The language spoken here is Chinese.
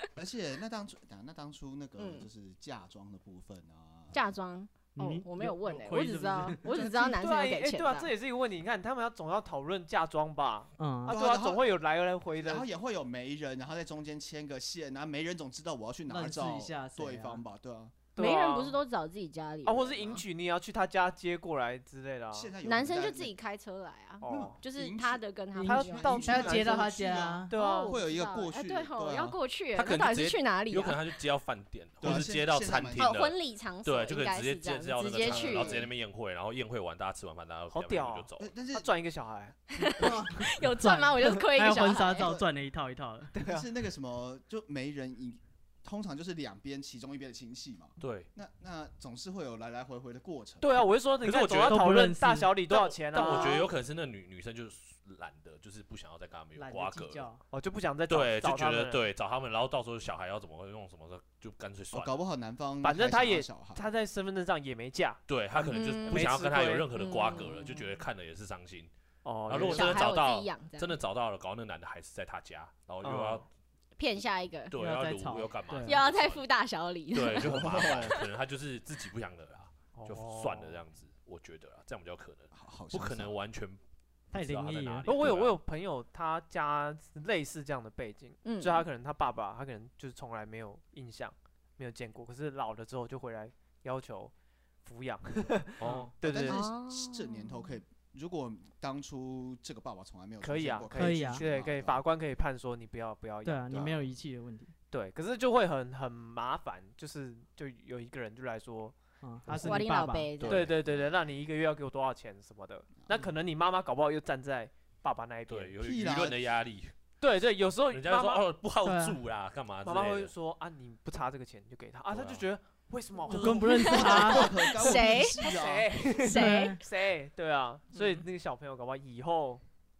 而且那当初，等一下那当初那个嗯就是嫁妆的部分啊，嫁妆。哦你，我没有问有诶，亏我是只不知道是，我只知道男对生啊，要哎给钱对啊，的这也是一个问题。你看他们要总要讨论嫁妆吧？啊，嗯，对啊对啊，然后总会有来人回然的后。也会有媒人，然后在中间牵个线，然后媒人总知道我要去哪儿认识找一下谁对啊方吧？对啊，对媒人啊不是都找自己家里啊，人或是吗迎娶，你也要去他家接过来之类的啊。现在有男人生在就那自己开车来啊，哦，就是迎他娶的跟他迎们娶去到玩他他要接到他家啊。对啊哦，会有一个我过知道哎去对吼，对啊要过去，他那可能到底直是接去哪里啊？有可能他就接到饭店，对啊或者现接到现在餐蛮厅哦，的，婚礼场所对，就应可该能直接是这接样接到那直个接场合去，然后直接那边宴会，然后宴会完大家吃完饭，大家好表屌演完啊就走但了。但是他哦赚一个小孩，啊有赚吗？我就亏一还个有小婚纱孩。照赚了一套一套的，对但啊是那个什么，就媒人一通常就是两边其中一边的亲戚嘛，对，那那总是会有来来回回的过程。对啊，我是说，你可是看我总觉要得都讨不论认识大小礼多少钱啊？但我觉得有可能是那女女生就是懒得，就是不想要再跟他们有懒瓜得葛计，较。哦就不想再找对，就找觉他得们了。对找他们，然后到时候小孩要怎么用什么的，就干脆哦，算了。搞不好男方反正还他想要也小孩，他在身份证上也没嫁对他可能就是嗯不想要跟他有任何的瓜葛嗯了，就觉得看了也是伤心。哦啊。如有果小真的孩找我到自己养，这真样的找到了，搞到那男的还是在他家，然后又哦要骗下一个，对又要要再撸吵又干嘛，对又又要再付大小礼。对，就很麻烦。可能他就是自己不想惹啦，嗯就哦算了这样。样子，我觉得啊，这样比较可能，好好不像可是啊能完全太灵异了哦我有对啊我有朋友，他家是类似这样的背景，嗯所以他可能他爸爸他可能就是从来没有印象，没有见过，可是老了之后就回来要求抚养。 哦，对对但对哦是这年头可以，如果当初这个爸爸从来没有可以啊出现过可以啊拒绝对，嘛可以，吧法官可以判说你不要不要养。对啊，你啊没有遗弃的问题。对，可是就会很很麻烦，就是就有一个人就来说，嗯，他是我你领爸老爸。辈这样，对对对对，那你一个月要给我多少钱什么的，啊那可能你妈妈搞不好又站在爸爸那一嗯对，边。有屁舆啦论的压力，对对，有时候人家妈说妈哦不好对啊住啦，干嘛之妈妈类会的。说啊，你不差这个钱你就给他啊，他对就啊觉得为什么我根本 不认啊识他，谁啊谁？ 谁 谁？谁对啊，所以那个小朋友搞不好以后